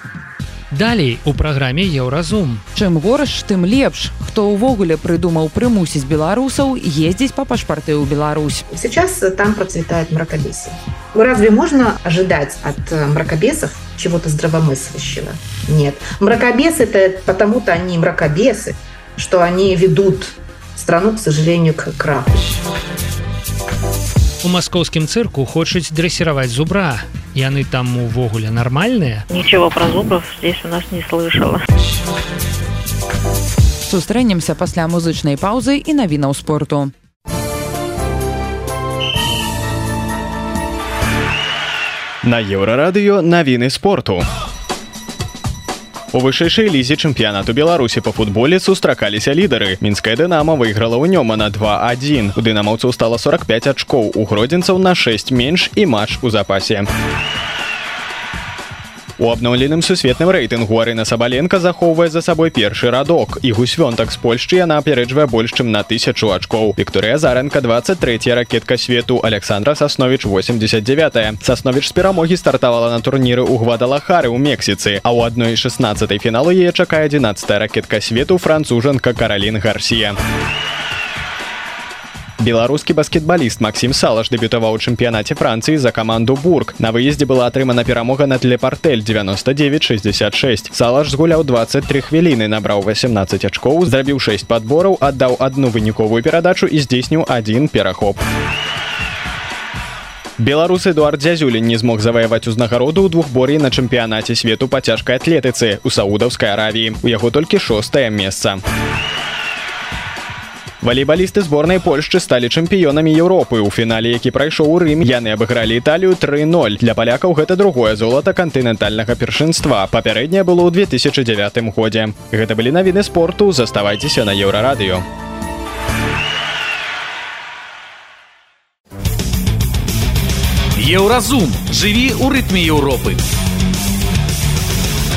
Далей у праграме еўразум. Чым горш, тым лепш. Хто ўвогуле прыдумаў прымусіць беларусаў ездзіць па пашпарты ў Беларусь. Сейчас э, там процветает мракобесие. Ну, разве можно ожидать от э, мракобесов чего-то здравомыслящего? Нет. Мракобесы это потому-то они мракобесы, что они ведут страну, к сожалению, к краху. У маскоўскім цырку хочуць дрэсіраваць зубра. Яны там увогуле нармальныя. Ничего про зубров здесь у нас не слышала. Сустрэнемся пасля музычнай паўзы і навінаў спорту. На еўрарадыё навіны спорту. У вышэйшай лізе чэмпіянату беларусі па футболе сустракаліся лідары. Мінская дынама выйграла ў нёма на 21 у дынамаўцаў стала 45 ачкоў у гродзенцаў на 6 менш і матч у запасе У абноўленым сусветным рэйтынгу Арына Сабаленко захоўвае за сабой першы радок. І гусвёнтак з Польшчы яна апярэджвае больш чым на тысячу ачкоў. Вікторыя Заранка 23 ракетка свету Александра Сасновіч 89. Сасновіч з перамогі стартавала на турніры ў Гвадалахары ў Мексіцы, а ў адной 16 фіналу яе чакае 11 ракетка свету францужанка Каралін Гарсія. Беларускі баскетбаліст Максім Салаш дэбютаваў у чэмпіянаце Францыі за каманду бург. На выездзе была атрымана перамога над лепартэль 99-66. Салаш згуляў 23 хвіліны, набраў 18 ачкоў, зрабіў 6 падбораў, аддаў адну выніковую перадачу і здзейсніў адзін перахоп. Беларус Эдуард Дзязюлін не змог заваяваць узнагароду ў двухбор'і на чэмпіянаце свету па цяжкай атлетыцы ў саудаўскай аравіі. У яго толькі шостае месца. Валейбалісты зборнай Польшчы сталі чэмпіёнамі Еўропы. У фінале, які прайшоў у Рым, яны абыгралі Італію 3-0. Для палякаў гэта другое золата кантынентальнага першынства. Папярэдняе было ў 2009 годзе. Гэта былі навіны спорту, заставайцеся на еўрарадыё. Еўразум жыві ў рытме Еўропы.